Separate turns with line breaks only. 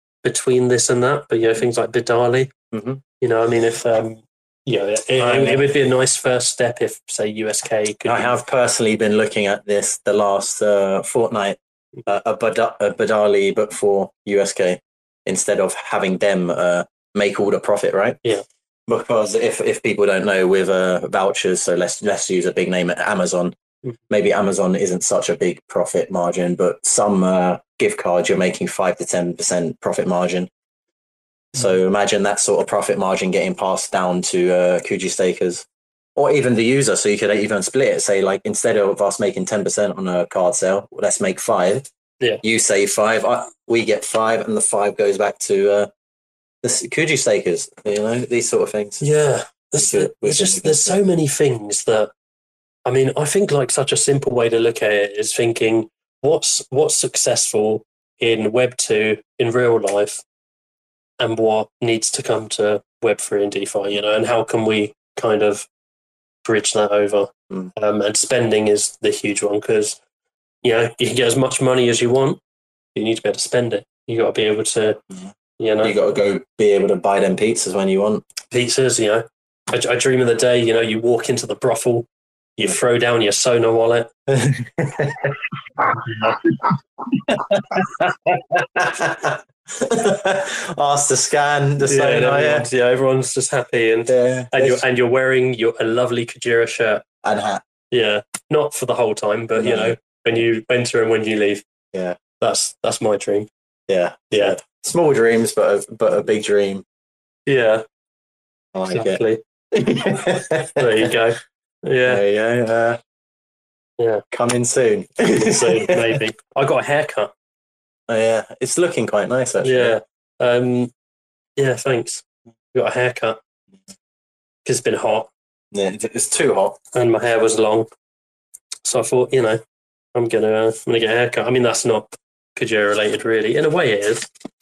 between this and that, but you know things like Bidali.
Mhm.
You know, I mean, if um, you know, it, it,
I-
it would be a nice first step if say USK could.
I
be-
have personally been looking at this the last uh, fortnight, uh, a, Bada- a Badali, but for USK instead of having them uh, make all the profit, right?
Yeah.
Because if, if people don't know with uh, vouchers, so let's let's use a big name at Amazon.
Mhm.
Maybe Amazon isn't such a big profit margin, but some uh, gift cards you're making five to ten percent profit margin.
Hmm.
So imagine that sort of profit margin getting passed down to uh, Kuji stakers or even the user. So you could even split it. Say like instead of us making ten percent on a card sale, let's make five.
Yeah.
You save five, I, we get five, and the five goes back to uh, the s- Kuji stakers. You know these sort of things.
Yeah, there's,
We could- we
there's
could
just
do
there's
that.
so many things that. I mean, I think like such a simple way to look at it is thinking what's what's successful in Web two in real life, and what needs to come to Web three and DeFi. You know, and how can we kind of bridge that over?
Mm.
Um, and spending is the huge one because you know you can get as much money as you want, but you need to be able to spend it. You got to be able to,
Mhm.
you know,
You got to go be able to buy them pizzas when you want.
pizzas. You know, I, I dream of the day. You know, you walk into the brothel, you throw down your Sona wallet.
Ask to scan the
yeah,
sign.
and
oh, yeah.
everyone's, yeah, everyone's just happy, and
Yeah.
and you're and you're wearing your a lovely Kajira shirt.
and hat.
Yeah, not for the whole time, but you
No.
know, when you enter and when you leave.
Yeah.
that's that's my dream.
Yeah,
Yeah,
small dreams, but a, but a big dream.
yeah,
I like it.
exactly. There you go. Yeah,
There you go. Uh,
Yeah.
coming soon.
so maybe I got a haircut.
Oh, yeah, it's looking quite nice actually.
Yeah, um, yeah. Thanks. Got a haircut.
Mm.
Cause it's been hot.
Yeah, it- it's too hot.
and my hair was long. So I thought, you know, I'm gonna I'm gonna get a haircut. I mean, that's not Kajira related, really. In a way, it is.